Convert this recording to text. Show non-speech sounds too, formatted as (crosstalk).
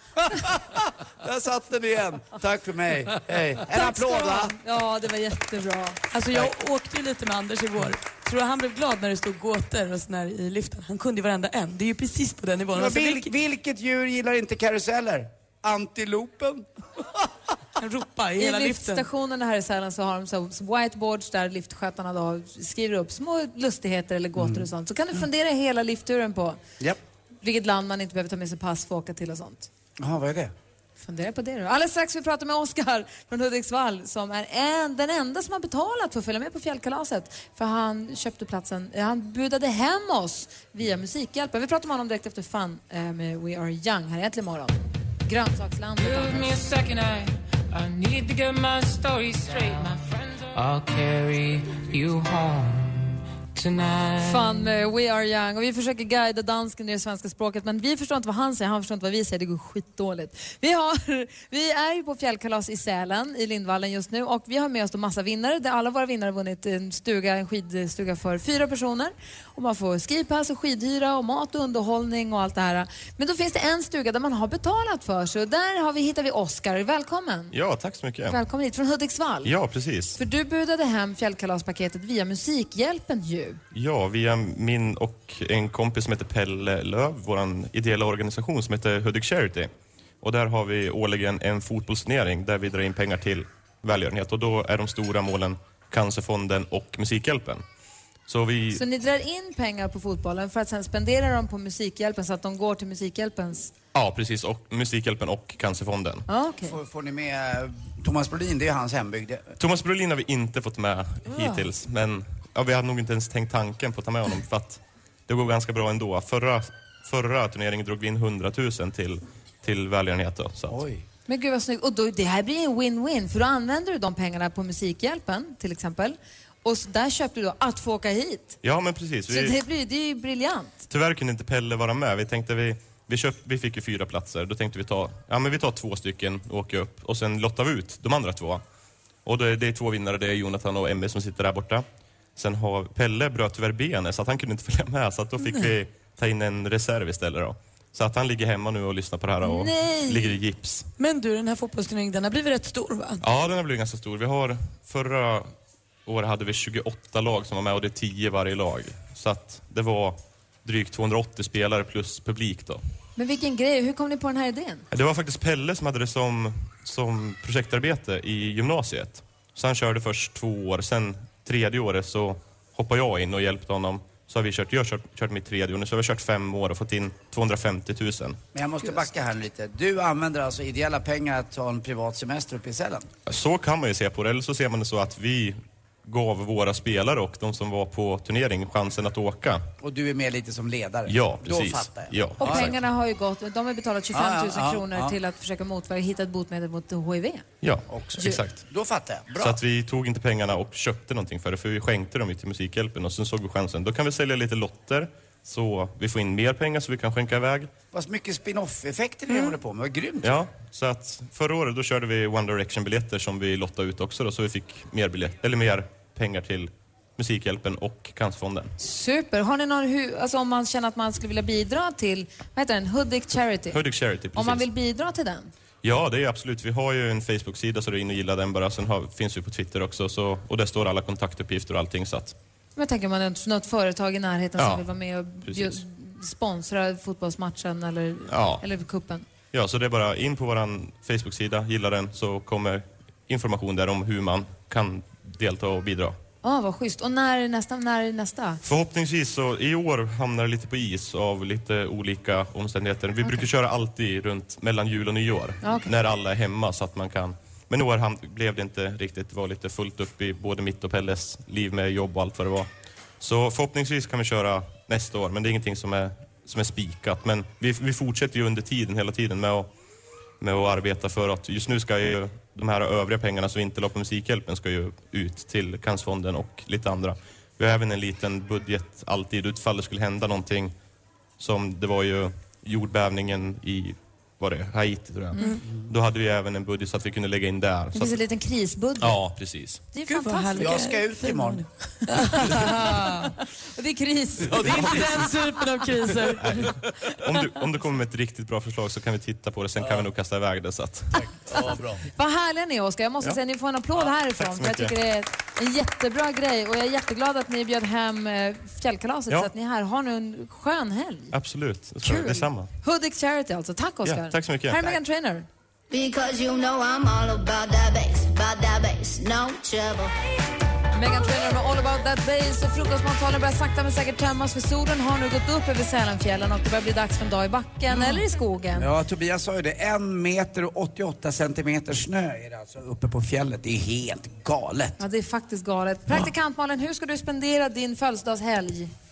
(laughs) Där satt den igen. Tack för mig. Hej. En Tack ska applåd du ha. va? Ja, det var jättebra. Alltså jag åkte ju lite med Anders i vår. Tror du han blev glad när det stod gåtor och sån här i liften? Han kunde ju varenda en. Det är ju precis på den nivån. Men Alltså, vil, vilket djur gillar inte karuseller? Antilopen. Han ropar i I hela liften. liftstationerna här i Sälen så har de så så whiteboards där liftskötarna då skriver upp små lustigheter eller gåtor Mm. och sånt. Så kan du fundera hela liftturen på Japp. vilket land man inte behöver ta med sig pass för att åka till och sånt. Jaha, vad är det? Fundera på det då. Alldeles strax vi pratar med Oskar från Hudiksvall som är en, den enda som har betalat för att följa med på fjällkalaset. För han köpte platsen, eh, han budade hem oss via Musikhjälpen. Vi pratar med honom direkt efter Fun eh, med We Are Young här äntligen imorgon. Grönsakslandet. I'll carry you home tonight. Fan med eh, We Are Young och vi försöker guida dansken i det svenska språket men vi förstår inte vad han säger, han förstår inte vad vi säger, det går skitdåligt. Vi, har, (laughs) vi är ju på fjällkalas i Sälen, i Lindvallen just nu och vi har med oss då massa vinnare där alla våra vinnare har vunnit en stuga, en skidstuga för fyra personer och man får skipass och skidhyra och mat och underhållning och allt det här. Men då finns det en stuga där man har betalat för sig och där har vi, hittar vi Oskar, välkommen! Ja, tack så mycket. Välkommen hit från Hudiksvall! Ja, precis. För du budade hem fjällkalaspaketet via Musikhjälpen ju. Ja, via min och en kompis som heter Pelle Löv, vår ideella organisation som heter Hudik Charity. Och där har vi årligen en fotbollsturnering där vi drar in pengar till välgörenhet och då är de stora målen Cancerfonden och Musikhjälpen. Så vi... Så ni drar in pengar på fotbollen för att sen spendera dem på Musikhjälpen så att de går till Musikhjälpens... Ja, precis. Och Musikhjälpen och Cancerfonden. Ja, okej. Får, får ni med eh, Thomas Brolin? Det är ju hans hembygd. Thomas Brolin har vi inte fått med Ja. hittills, men ja, vi hade nog inte ens tänkt tanken på att ta med honom för att det går ganska bra ändå. Förra, förra turneringen drog vi in 100 000 till, till välgörenhet. Då, så att, Men gud vad snyggt. Och då, det här blir en win-win för då använder du de pengarna på Musikhjälpen till exempel. Och så där köpte du då att få åka hit. ja, men precis. Så det Vi, blir det är ju briljant. tyvärr kunde inte Pelle vara med. Vi tänkte vi, vi, köp, vi fick ju fyra platser. Då tänkte vi ta ja, men vi tar två stycken och åker upp och sen lottar vi ut de andra två. Och då är det är två vinnare. Det är Jonathan och Emmy som sitter där borta. Sen har Pelle bröt tyvärr benet så att han kunde inte (laughs) följa med så att då fick Nej. vi ta in en reserv istället. Då. Så att han ligger hemma nu och lyssnar på det här och Nej. ligger i gips. Men du, den här fotbollsturneringen den har blivit rätt stor va? Ja, den har blivit ganska stor. Vi har, förra året hade vi 28 lag som var med och det är 10 varje lag. Så att det var drygt 280 spelare plus publik då. Men vilken grej. Hur kom ni på den här idén? Det var faktiskt Pelle som hade det som, som projektarbete i gymnasiet. Så han körde först två år, sen tredje året så hoppade jag in och hjälpte honom. Så har vi kört, jag har kört, kört mitt tredje år nu, så har vi kört fem år och fått in 250 000. Men jag måste backa här lite. Du använder alltså ideella pengar att ta en privat semester uppe i Sälen? Så kan man ju se på det, eller så ser man det så att vi gav våra spelare och de som var på turnering chansen att åka. Och du är med lite som ledare? Ja, Då precis. fattar jag. Ja, Och exakt. pengarna har ju gått, de har betalat 25 000 Ja, ja, ja, kronor ja. till att försöka motverka, hitta ett botemedel mot HIV. Ja, Också. exakt. Då fattar jag. Bra. Så att vi tog inte pengarna och köpte någonting för det, för vi skänkte dem ju till Musikhjälpen och sen såg vi chansen. Då kan vi sälja lite lotter så vi får in mer pengar så vi kan skänka iväg. Vad mycket spin-off-effekter Mm. ni håller på med. Vad grymt. Ja, så att förra året då körde vi One Direction-biljetter som vi lottade ut också då, så vi fick mer, biljett, eller mer pengar till Musikhjälpen och Cancerfonden. Super. Har ni någon, hur, alltså om man känner att man skulle vilja bidra till, vad heter den, Hudik Charity? Hudik Charity, Om precis. man vill bidra till den? Ja, det är absolut. Vi har ju en Facebook-sida så det är in och gilla den bara. Sen har, finns vi på Twitter också så, och där står alla kontaktuppgifter och allting. Så att, Men jag tänker om man har något företag i närheten Ja, som vill vara med och bjud, precis. sponsra fotbollsmatchen eller, Ja. eller kuppen. ja, så det är bara in på vår Facebook-sida, gilla den, så kommer information där om hur man kan delta och bidra. Ja, vad schysst. Och när är nästa? När är nästa? Förhoppningsvis så, i år hamnar det lite på is av lite olika omständigheter. Vi brukar köra alltid runt mellan jul och nyår, Ja, okej. när alla är hemma så att man kan. Men i år ham- blev det inte riktigt, det var lite fullt upp i både mitt och Pelles liv med jobb och allt vad det var. Så förhoppningsvis kan vi köra nästa år, men det är ingenting som är, som är spikat. Men vi, vi fortsätter ju under tiden, hela tiden med att, med att arbeta för att just nu ska ju de här övriga pengarna som vi inte la på Musikhjälpen ska ju ut till Cancerfonden och lite andra. Vi har även en liten budget alltid utfall det skulle hända någonting som det var ju jordbävningen i var det, Haiti tror jag. Mm. Då hade vi även en budget så att vi kunde lägga in där. Det Så finns en att, liten krisbudget. ja, precis. Det är Gud, vad fantastiskt. Jag ska ut imorgon. och det är kris. Ja, det är inte den typen (laughs) av kriser. Om du, om du kommer med ett riktigt bra förslag så kan vi titta på det, sen kan vi nog kasta iväg det. Så att, Vad härliga ni är, Oskar. Jag måste Ja. säga, ni får en applåd tack härifrån. så För jag mycket. tycker det är en jättebra grej och jag är jätteglad att ni bjöd hem eh, fjällkalaset Ja. så att ni är här. Har nu en skön helg. absolut, jag tror Kul. detsamma. Hudik Charity alltså. Tack Oskar. Ja, tack så mycket. Här är Megan Trainor. Because you know I'm all about that bass, about that bass, no trouble. Megan Trainor med All about that bass och frukostmatsalen börjar sakta men säkert tömmas för solen har nu gått upp över Sälenfjällen och det börjar bli dags för en dag i backen Mm. eller i skogen. Ja, Tobias sa ju det. En meter och 88 centimeter snö är det alltså uppe på fjället. Det är helt galet. Ja, det är faktiskt galet. Praktikant Malin, hur ska du spendera din födelsedagshelg?